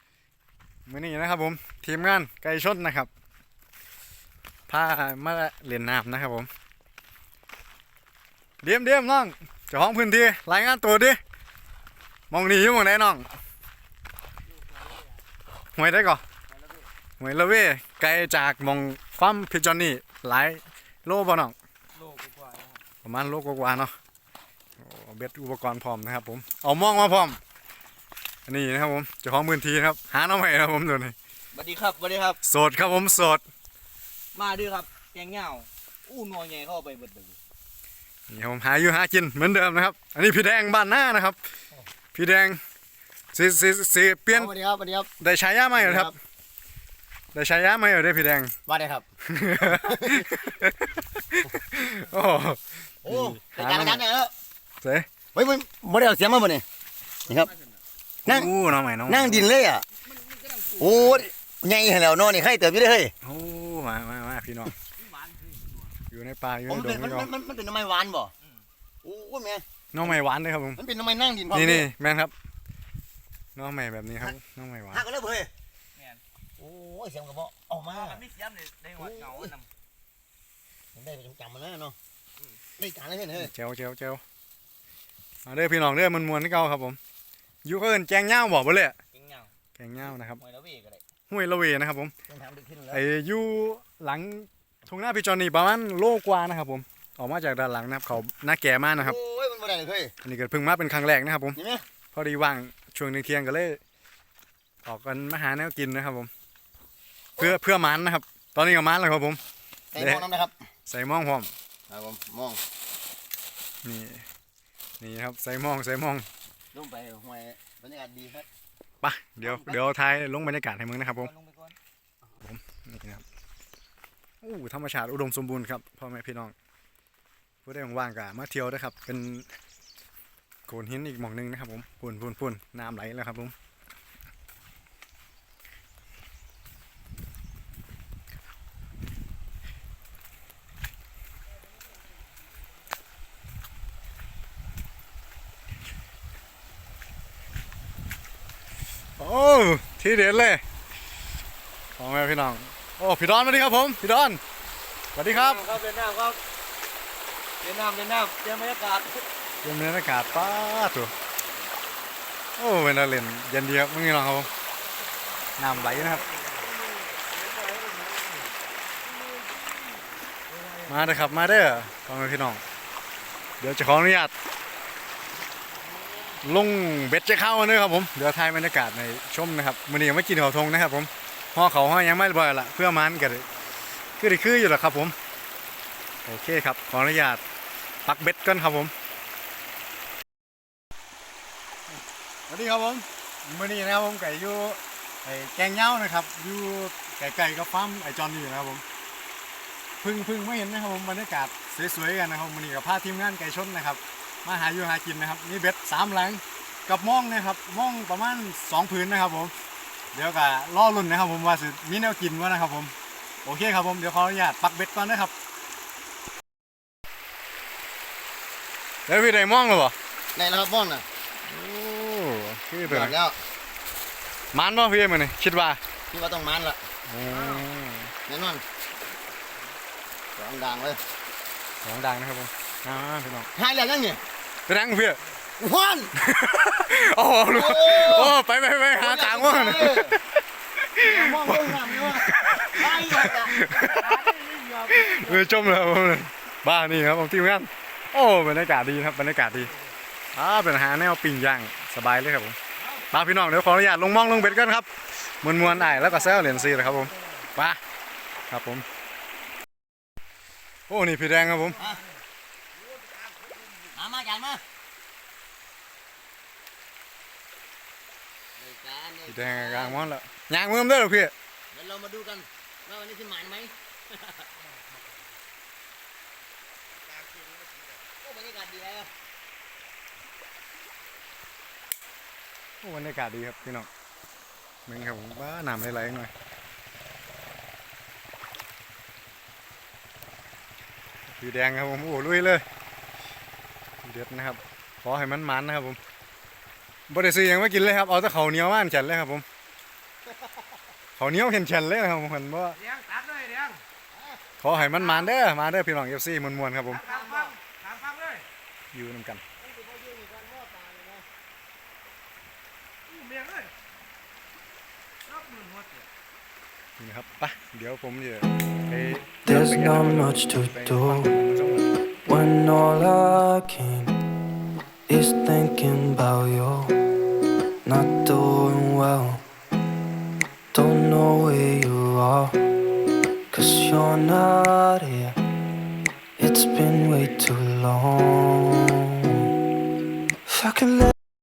มื้อนี้นะครับผมทีมงานไก่ชนนะครับพามาเล่นน้ำนะครับผมเดียมเดียมน้องเจ้าของพื้นที่รายงานตัวดิมองหนีอยู่หมองไหนน้องหวยได้ก่อนหวยละเว้ไกลจากหมองฟาร์มพิจอนนี่หลายโลบ่น้องโลกกว่าๆครับประมาณโลกกว่าๆเนาะโอ้ เบ็ดอุปกรณ์พร้อมนะครับ ผม เอามองมาพร้อม อันนี้นะครับผมเจ้าของพื้นที่นะครับ หาน้องใหม่ครับผมเดี๋ยวนี้สวัสดีครับสวัสดีครับ โสดครับผมโสด มาด้วยครับแกงเหงาอู้นอยไงเข้าไปเบิดเลยนี่ครับผมหาอยู่หากินเหมือนเดิมนะครับ อันนี้พี่แดงบ้านหน้านะครับ พี่แดงสีสีสีเปลี่ยนสวัสดีครับสวัสดีครับได้ฉายาใหม่เหรอครับ ได้ฉายาใหม่เหรอได้พี่แดงว่าได้ครับ โอ้โอ้รายการรายการเนี่ยเออ เสยเฮ้ยมันไม่ได้เอาเสียงมาบ่เนี่ยนี่ครับ นั่ง อู้น้องใหม่น้องใหม่นั่งดินเลยอะโอ้ยใหญ่แล้วเนอนนี่ใครเติบอยู่ได้เฮ้ยโอ้มามามาพี่น้องอยู่ในป่าอยู่ผมในดเป็นงมันนี่มันมันเป็นน้ำไม้หวานบ่โอ้ยแม่น้องใหม่หวานเลยครับผมมันเป็นน้ำไม้นั่งดินพร้อมนี่เด้นี่แม่นครับ น้องใหม่แบบนี้ครับ น้องใหม่หวานหักกันเลยเฮ้ยโอ้ยเสียงกระบอกออกมา มันไม่เสียมเลยได้หัวเหงานำผมได้ไปจำๆมันแล้วเนาะได้การเลยเฮ้ย เจวเจวเจ วมาเด้อพี่น้องเด้อมันมวนที่เก่าครับผมอยูเขาเอินแกงเง่าบอกบ่เลยอะแกงเหงาแกงเง่านะครับหอยละเวก็ได้ห้วยละเวนะครับผมต้องทำดึกขึ้นแล้วไอ้อยูหลังทุ่งหน้าพี่จอนนี่ประมาณโลกว่านะครับผมออกมาจากด้านหลังนะครับเขาหน้าแก่มากนะครับโอ้ยมันไม่ได้เลยเฮ้ยอันนี้เกิดเพิ่งมาเป็นครั้งแรกนะครับผมเห็นไหมพอดีว่างช่วงเที่ยงๆก็เลยออกกันมาหาแนวกินนะครับผม เพื่อเพื่อมันนะครับ ตอนนี้ก็มันแล้วครับผมใส่หม้อน้ำนะครับ ใส่หมองพร้อมครับผมมองนี่ นี่ครับใส่หมองใส่หมองลงไปห่วยบรรยากาศดีครับไปะเดี๋ยวเดี๋ยวท้ายลงบรรยากาศให้มึงนะครับผมลงไปก่อนนี่นะครับอู้ธรรมชาติอุดมสมบูรณ์ครับพ่อแม่พี่น้องผู้ได้ว่างๆกะมาเที่ยวนะครับ เป็นโขดหินอีกหม่องหนึงนะครับผมปุ่นปุ่นปุ่นน้ำไหลแล้วครับผม โอ้ที่เด็ดเลยพ่อแม่พี่น้องโอ้พี่ดอนสวัสดีครับผมพี่ดอนสวัสดีครับครับเล่นน้ำครับเล่นน้ำเล่นน้ำเตรียมบรรยากาศเย็นบรรยากาศป้าดตัวโอ้เป็นอะไรเล่นเย็นดีครับมึงนี่น้องครับผมน้ำไหลนะครับ มาเด้อครับมาเด้อพ่อแม่พี่น้อง เดี๋ยวจะขออนุญาต ลงเบ็ดจะเข้าเนื้อครับผมเดี๋ยวถ่ายบรรยากาศในชมนะครับมื้อนี้ยังไม่กินข้าวทงนะครับผมห่อเขาห่อยังไม่บ่อยละเพื่อมันกันคือด้คืออยู่แล้วครับผม โอเคครับ ขออนุญาตปักเบ็ดก่อนครับผมสวัสดีครับผมมื่อนี้นะครับผมไก่อยู่ไอ้แกงเหย้านะครับอยู่ไก่ไก่กับฟาร์มไอจอนนี่นะครับผมพึ่งพึ่งไม่เห็นนะครับผมบรรยากาศสวยๆกันนะครับมื่อนี้กับพาทีมงานไก่ชนนะครับ มาหาอยู่หากินนะครับนี่เบ็ดสามหลังกับม่องนะครับม่องประมาณสองผืนนะครับผมเดี๋ยวก็ล่อลุ่นนะครับผมว่าสิมีแนวกินวะนะครับผมโอเคครับผมเดี๋ยวขออนุญาตปักเบ็ดก่อนนะครับเดี๋ยวพี่ได้ม่องหรือเปล่าในแล้วครับม่องน่ะโอ้คือหตัยวอดแล้วมันป่ะพี่มันนี่คิดว่าที่ว่าต้องมันละโอ้แน่นอนสองดังเลยสองดังนะครับผม อ่าพี่น้องหายแล้วยังเนี่ยไปนั่งพี่ว้านโอ้โหลูกโอ้ โอ้ไปไปไปหากลางว่างมองเบิ่งน้ำนี่ว่าไอ้ยอดอะเออจมเลยครับผมบ้านี่ครับผมทีมงานโอ้บรรยากาศดีนะครับบรรยากาศดีอ่าเป็นอาหารแนวปิ้งย่างสบายเลยครับผมมาพี่น้องเดี๋ยวขออนุญาตลงมองลงเบ็ดกันครับมวนมวนๆได้แล้วก็แซวเหรียญซีนะครับผมไปครับผม โอ้นี่พี่แดงครับผม มามาจานมา พี่ แดงกลางมอนแล้วยางมือมเด้อเหรอพี่เดี๋ยวเรามาดูกันว่าวันนี้สิหมันไหมโอ้บรรยากาศดีแล้วโอ้บรรยากาศดีครับพี่น้องเมืองครับผมว่าน้ำไหลๆหน่อยพี่แดงครับผมโอ้ลุยเลยเด็ดนะครับ ขอให้มันมันนะครับผม บ่ได้ซื้อหยังมากินเลยครับ เอาแต่ข้าวเหนียวมาอันแข็นเลยครับผมข้าวเหนียวแข็นๆเลยนะครับผมเห็นบ่เลี้ยงตัดเลยเลี้ยงขอให้มันมานเด้อมาเด้อพี่น้อง FC มวนๆครับผมถามฟังถามฟังเลยอยู่นํกันอู้เมียงเลยรับมือหัวเสียนี่นะครับไปเดี๋ยวผมจะไป There's not much to do when all I can is thinking It's been way too long. If I can let